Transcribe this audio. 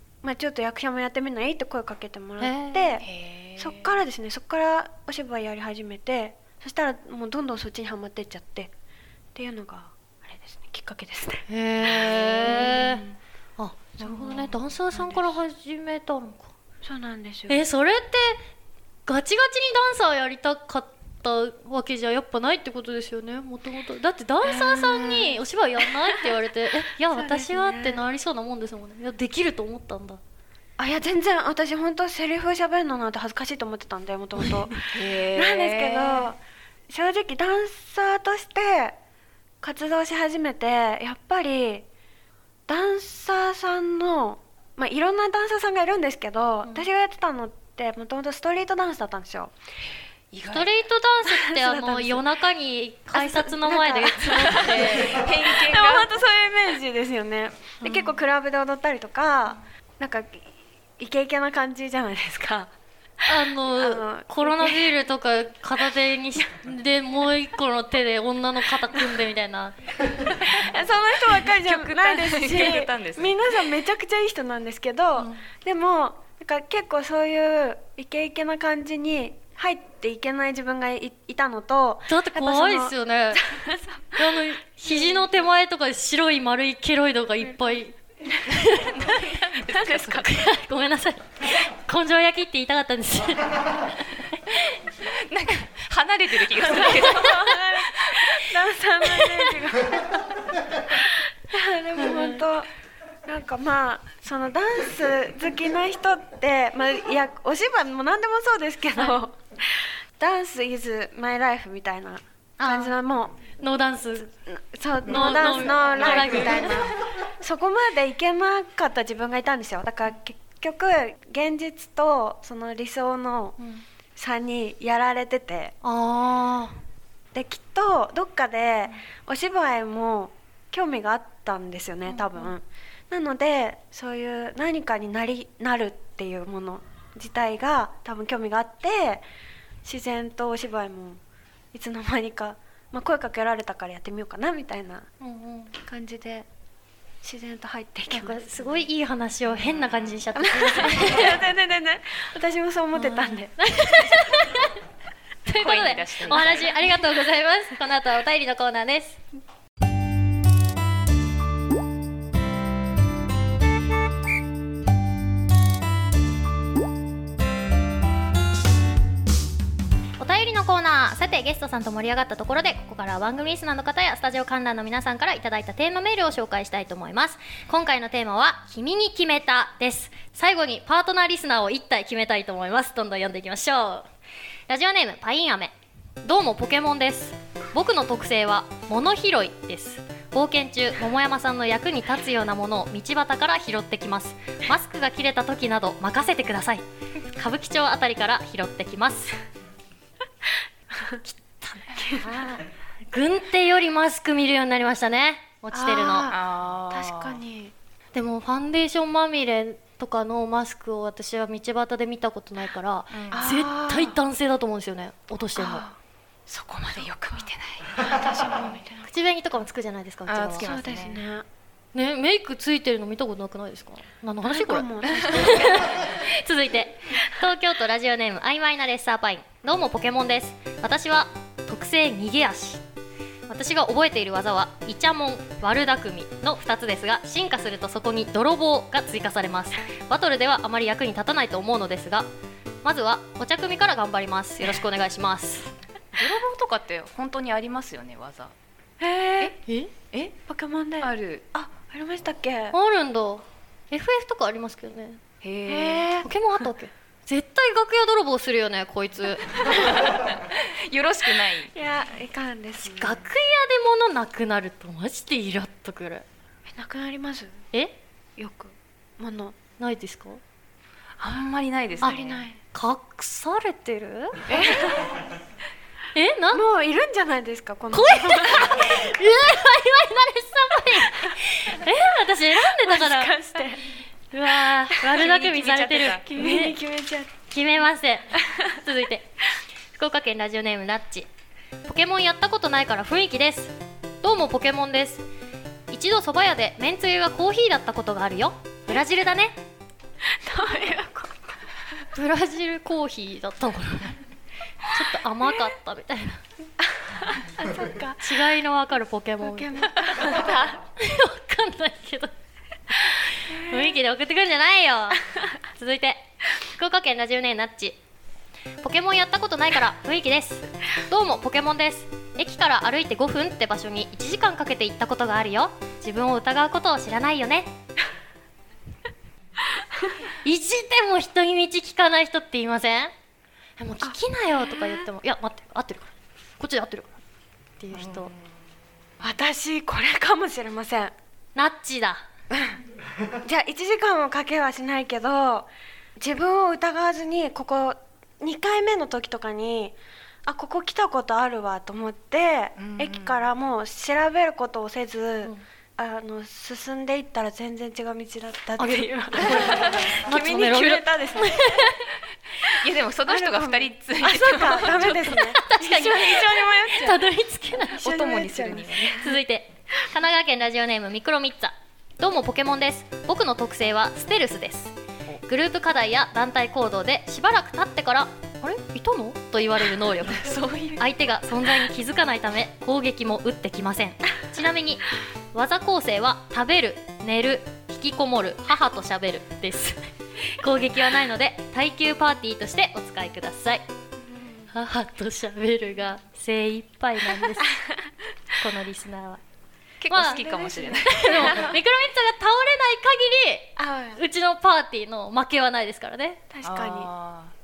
まあ、ちょっと役者もやってみないって声かけてもらっへてそっからですねそっからお芝居やり始めてそしたらもうどんどんそっちにはまってっちゃってっていうのがあれですねきっかけですね。へえあなるほどね。ダンサーさんから始めたのか。そうなんですよ。えそれってガチガチにダンサーやりたかったわけじゃやっぱないってことですよね。もともとだってダンサーさんにお芝居やんないって言われてえい や私はってなりそうなもんですもんね。いやできると思ったんだ。あいや全然。私本当セリフ喋るのなんて恥ずかしいと思ってたんでもともとなんですけど正直ダンサーとして活動し始めてやっぱりダンサーさんのまあいろんなダンサーさんがいるんですけど、うん。私がやってたのってもともとストリートダンスだったんですよ。意ストリートダンスってあの 夜中に改札の前で集って 偏見でもが本当そういうイメージですよね。でうん。結構クラブで踊ったりとかなんかイケイケな感じじゃないですか。あのあのコロナビールとか片手にしでもう一個の手で女の肩組んでみたいな。その人ばっかりじゃないですし皆さんめちゃくちゃいい人なんですけど、うん。でもなんか結構そういうイケイケな感じに入っていけない自分がいいたのとだって怖いですよね。あの肘の手前とか白い丸いケロイドがいっぱい。何ですか？ごめんなさい。根性焼きって言いたかったんです。なんか離れてる気がするけど。ダンサーのイメージが。でも本当なんかまあそのダンス好きな人って、まあ、いやお芝居も何でもそうですけど、ダンス is my life みたいな感じのもノーダンス。うそうノノーダンスノーのライフ。みたいな。そこまでいけなかった自分がいたんですよ。だから結局現実とその理想の差にやられてて。あできっとどっかでお芝居も興味があったんですよね多分、なのでそういう何かになりなるっていうもの自体が多分興味があって自然とお芝居もいつの間にか、まあ、声かけられたからやってみようかなみたいな感じで自然と入っていきます。すごいいい話を変な感じにしちゃってすいませんいや全然全然。私もそう思ってたんで。ということでお話ありがとうございます。この後はお便りのコーナーですナーさてゲストさんと盛り上がったところでここからは番組リスナーの方やスタジオ観覧の皆さんからいただいたテーマメールを紹介したいと思います。今回のテーマは「君に決めた」です。最後にパートナーリスナーを1体決めたいと思います。どんどん読んでいきましょう。ラジオネームパインアメ。どうもポケモンです。僕の特性は物拾いです。冒険中桃山さんの役に立つようなものを道端から拾ってきます。マスクが切れた時など任せてください。歌舞伎町あたりから拾ってきます。軍手よりマスク見るようになりましたね。落ちてるの。確かに。でもファンデーションまみれとかのマスクを私は道端で見たことないから、うん。あ絶対男性だと思うんですよね。落としてるの。あそこまでよく見てない。私も見てない。口紅とかもつくじゃないですかうちらはつけますそうですね。ねメイクついてるの見たことなくないですか？何の話これ。続いて。東京都ラジオネーム曖昧なレッサーパインどうもポケモンです。私は特性逃げ足。私が覚えている技はイチャモン悪巧みの2つですが進化するとそこに泥棒が追加されます。バトルではあまり役に立たないと思うのですがまずはお茶組みから頑張ります。よろしくお願いします。泥棒とかって本当にありますよね技。へえ？え？え？ポケモンである。あありましたっけ？あるんだ。FF とかありますけどね。へへえポケモンあったっけ？絶対楽屋泥棒するよねこいつ。楽 えよろしくない。いやいかんです。ね屋で物なくなるとマジでイラっとくる。えなくなります？え？よく。ものないですか？あんまりないですね。ありない。隠されてる？え？なん？もういるんじゃないですかこの。怖い。うわ、今、今、今、え、私選んでたから。うわー、悪巧みされてる。君に決めちゃっ決めません。続いて、福岡県ラジオネームラッチ。ポケモンやったことないから雰囲気です。どうもポケモンです。一度蕎麦屋でめんつゆがコーヒーだったことがあるよ。ブラジルだね。ブラジルコーヒーだったのかなちょっと甘かったみたいな あそっか違いの分かるポケモンポケモンわかんないけど 雰囲気で送ってくるんじゃないよ。続いて福岡県ラジオネームナッチ。ポケモンやったことないから雰囲気です。どうもポケモンです。駅から歩いて5分って場所に1時間かけて行ったことがあるよ。自分を疑うことを知らないよね。意地でも人に道聞かない人って言いません？えもう聞きなよとか言ってもいや待って合ってるから。こっちで合ってるからっていう人。私これかもしれません。ナッチだ じゃあ1時間もかけはしないけど自分を疑わずにここ2回目の時とかにあここ来たことあるわと思って、うんうん。駅からもう調べることをせず、ん。あの進んでいったら全然違う道だったっていう。君に決めたですね。いやでもその人が二人ついあてそうか。ダメですね。一緒に一緒に迷っちゃう。たどり着けない。お供にするには。ね続いて神奈川県ラジオネームミクロミッツァどうもポケモンです。僕の特性はステルスです。グループ課題や団体行動でしばらく経ってからあれ？いたの？と言われる能力。そういう。相手が存在に気づかないため攻撃も打ってきません。ちなみに技構成は食べる寝る引きこもる母と喋るです。攻撃はないので耐久パーティーとしてお使いください。母と喋るが精一杯なんです。このリスナーは結構好きかもしれない、でもミクロミッツァが倒れないあ限りうちのパーティーの負けはないですからね。確かに。あ